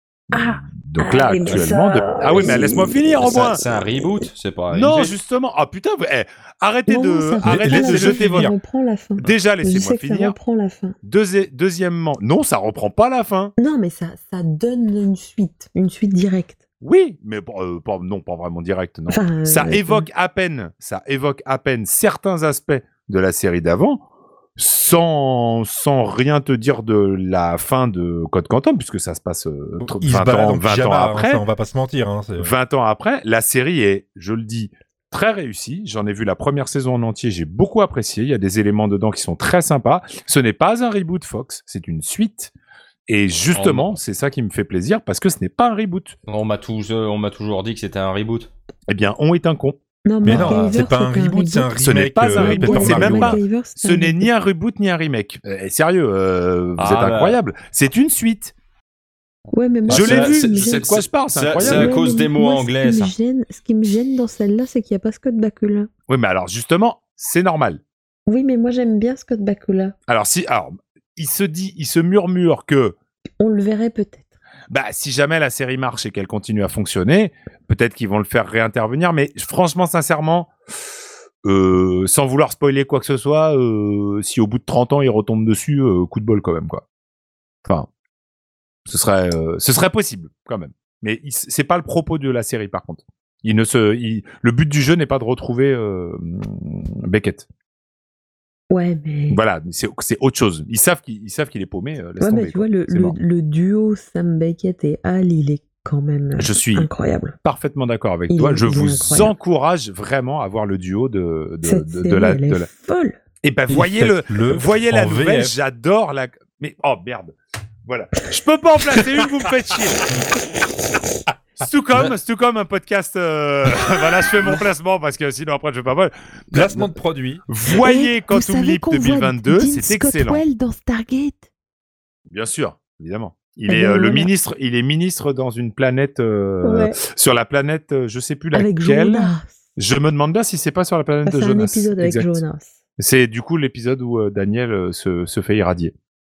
Ah. donc Ah, là, mais actuellement. ça- euh, de- Ah oui, mais laisse-moi finir au Ça- moins. C'est un reboot, c'est pas. Non, une- justement. Ah putain, vous- eh, arrêtez Non, non, ça de, reprend arrêtez la laissez-le de fin, jeter ça finir. votre. reprend la fin. Déjà, Je sais laissez-moi que ça finir. reprend la fin. Deuxi- deuxièmement, non, ça reprend pas la fin. Non, mais ça, ça donne une suite, une suite directe. Oui, mais bon, euh, pas- non, pas vraiment direct, non. Enfin, euh, Mmh, ça évoque à peine, ça évoque à peine certains aspects de la série d'avant, sans, sans rien te dire de la fin de Code Quantum, puisque ça se passe euh, tr- Il se 20 balade ans, en 20 ans pyjama, hein, après. ça, on va pas se mentir. hein, c'est- 20 ans après, la série est, je le dis, très réussie. J'en ai vu la première saison en entier, j'ai beaucoup apprécié. Il y a des éléments dedans qui sont très sympas. Ce n'est pas un reboot Fox, c'est une suite. Oh. Et justement, c'est ça qui me fait plaisir parce que ce n'est pas un reboot. On m'a tous- euh, on m'a toujours dit que c'était un reboot. Eh bien, on est un con. Non, Mais Mark non, Gaiver, c'est pas un reboot, c'est un remake. Ce n'est pas un euh, reboot, Paper c'est Mario. même pas- Mark Gaiver, c'est Ce un n'est reboot. ni un reboot ni un remake. Euh, eh, sérieux, euh, vous Ah, êtes bah. incroyable. C'est une suite. Ouais, mais moi, je c'est- l'ai c'est- vu. Je c'est- sais de quoi je parle. C'est c'est- incroyable. c'est à Ouais, cause mais des mots moi, anglais, ce qui ça. me gêne- ce qui me gêne dans celle-là, c'est qu'il n'y a pas Scott Bakula. Oui, mais alors justement, c'est normal. Oui, mais moi, j'aime bien Scott Bakula. Alors si, alors il se dit, il se murmure que On le verrait peut-être. bah si jamais la série marche et qu'elle continue à fonctionner, peut-être qu'ils vont le faire réintervenir. Mais franchement, sincèrement. euh, sans vouloir spoiler quoi que ce soit, euh, si au bout de 30 ans il retombe dessus, euh, coup de bol quand même quoi. Enfin, ce serait, euh, ce serait possible quand même. Mais il- c'est pas le propos de la série par contre. Il ne se, il- le but du jeu n'est pas de retrouver euh, Beckett. Ouais, mais. Voilà, mais c'est c'est autre chose. Ils savent qu'il ils savent qu'il est paumé. euh, Bah, laisse Ouais, bah, tomber, tu quoi. vois, le, C'est le- mort. le duo Sam Beckett et Al, il est quand même euh, Je suis incroyable. parfaitement d'accord avec Il toi. est- Je il est vous incroyable. encourage vraiment à voir le duo de, de, Cette de- de série, la. elle est de la- folle. Eh ben, voyez le, Faites-le voyez la en nouvelle. VF. J'adore la. Mais oh merde. Voilà. Je peux pas en placer une, vous me faites chier. Stucom, Stucom, un podcast. euh, voilà, je fais mon placement parce que sinon après je vais pas mal. bah. Placement de produit. Voyez Et quand vous savez oublie qu'on voit 2022, Dean c'est Scott excellent. Well dans Stargate. Bien sûr, évidemment. Il Eh est ben, euh, le voilà. ministre, il est ministre dans une planète euh, Ouais. sur la planète, euh, je sais plus Avec laquelle. Jonas. Je me demande bien si c'est pas sur la planète Ah, de C'est un Jonas. épisode avec Exact. Jonas. C'est du coup l'épisode où euh, Daniel euh, se, se fait irradier.